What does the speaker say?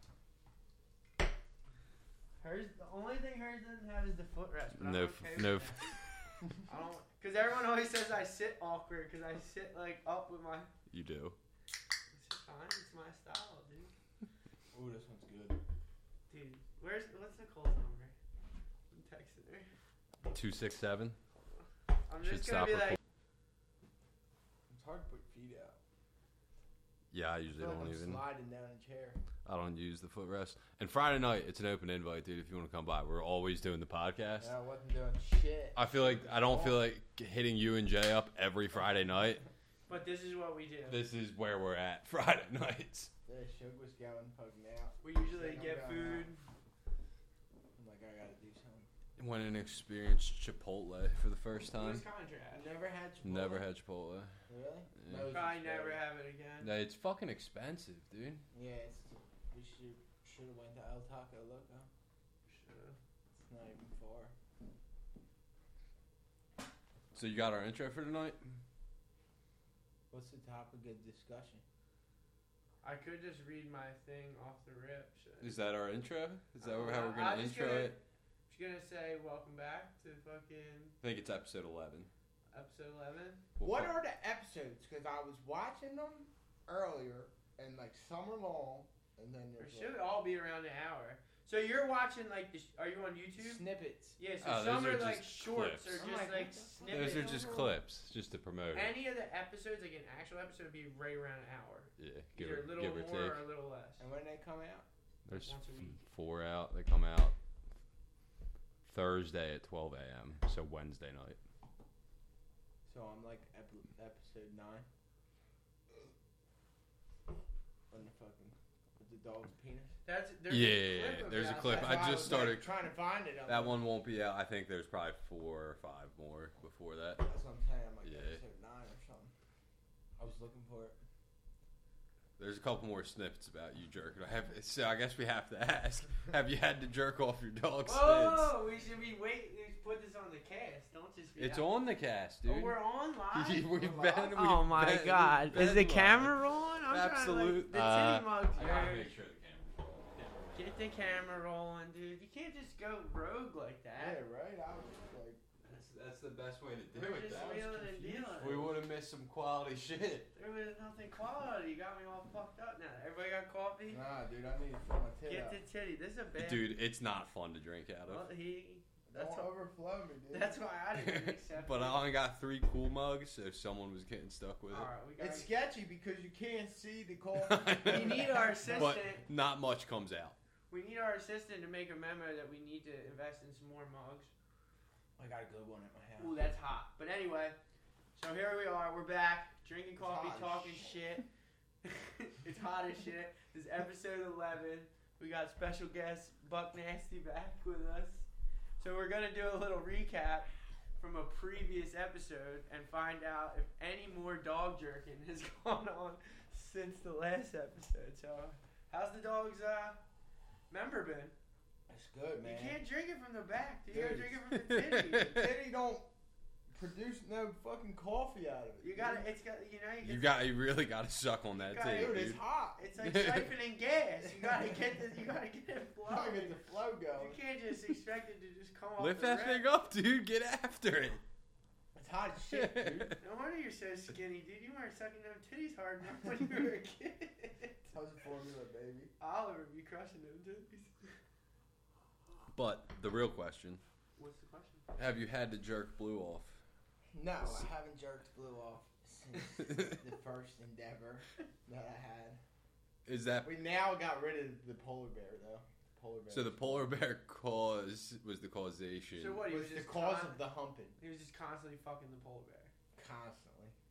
Hers, the only thing hers doesn't have is the footrest. But no, I'm f- okay no. With f- that. I don't, cause everyone always says I sit awkward, cause I sit like up with my. You do. It's fine. It's my style, dude. Ooh, this one's good. Dude, where's what's Nicole's number? I'm texting her. Two six seven. I'm Should just gonna stop be like, recording. It's hard to put feet out. Yeah, I I usually feel like don't I'm even. sliding down a chair. I don't use the footrest. And Friday night, it's an open invite, dude. If you want to come by, we're always doing the podcast. Yeah, I wasn't doing shit. I feel like I don't feel like hitting you and Jay up every Friday night. but this is what we do. This is where we're at Friday nights. The sugar was going fucking out. We usually Yeah, I'm get going food. out. I'm like, I gotta do something. Went and experienced Chipotle for the first It was time. kind of trash. Never had Chipotle? Never had Chipotle. Really? Yeah. Moses Probably did. never have it again. No, it's fucking expensive, dude. Yeah, it's, we should should have went to El Taco Loco. Should've. It's not even far. So you got our intro for tonight? What's the topic of discussion? I could just read my thing off the rip. should I? Is that our intro? Is that Uh, how we're I'm gonna just intro gonna- it? She's gonna say welcome back to fucking I think it's episode 11 episode eleven. We'll What put- are the episodes? Because I was watching them earlier, and like some are long, and then It there's should like, all be around an hour. So you're watching like the sh- are you on YouTube? snippets. Yeah, so Oh, some those are, are like just shorts clips. or I'm just like, like what the fuck? snippets. Those are just clips, just to promote. it. Any of the episodes, like an actual episode, would be right around an hour. Yeah, give Either or, a little give or more take. or a little less. And when they come out, There's once a mm. week. four out. They come out Thursday at 12 a.m. So Wednesday night. so I'm like ep- episode nine. On the fucking with the dog's penis. That's there's a Yeah, clip of there's a that. clip. That's I why just was, started- like, trying to find it. I'm That like, one won't be out. I think there's probably four or five more before that. That's what I'm saying. I'm like Yeah. episode nine or something. I was looking for it. There's a couple more snippets about you jerking. I have, so I guess we have to ask: Have you had to jerk off your dog's snits? Whoa! We should be wait. we should Put this on the cast. Don't just. Be It's out. on the cast, dude. Oh, we're on live. we've been. We're We've live. oh my been- we've God! Is been the live. camera rolling? I'm Absolute- Trying uh, to, like, the I titty gotta mugs. make sure the camera. Get the camera rolling, dude. You can't just go rogue like Yeah, that. right. I was just like, That's, that's the best way to do We're it. just though. wheeling and confused. dealing. We would have missed some quality shit. There was nothing quality. You got me all fucked up now. Everybody got coffee? nah, dude. I need to fill my tit Get out. the titty. This is a bad. Dude, it's not fun to drink out Well, of. he, that's That's all- overflow me, dude. that's why I didn't accept but it. I only got three cool mugs, so someone was getting stuck with All right, we got It's sketchy because you can't see the call. it. We need our but assistant. not much comes out. we need our assistant to make a memo that we need to invest in some more mugs. I got a good one at my house. Ooh, that's hot. But anyway, so here we are. We're back drinking It's coffee, hot as talking shit. shit. it's hot as shit. This is episode 11. We got special guest Buck Nasty back with us. So we're going to do a little recap from a previous episode and find out if any more dog jerking has gone on since the last episode. So, how's the dog's uh, member been? That's good, man. You can't drink it from the back, dude. You gotta Dude. drink it from the titty. Teddy don't produce no fucking coffee out of it. You gotta, it's got, you know, it's- You got you really got to suck on You that gotta- dude. too, Dude, dude. it's hot. It's like siphoning gas. You gotta get the, you gotta get it You gotta flowing. get the flow You going. can't just expect it to just come off Lift the rack. that thing up, dude. Get after it. It's hot as shit, dude. No wonder you're so skinny, dude. You weren't sucking them titties hard enough when you were a kid. That was a formula, baby. Oliver be crushing them titties. but the real question: What's the question? Have you had to jerk blue off? No, I haven't jerked blue off since the first endeavor that I Is that had. We now got rid of the polar bear, though. The polar bear. so? The polar bear cause was the causation. So what? He was, was the just cause con- of the humping. He was just constantly fucking the polar bear. constantly.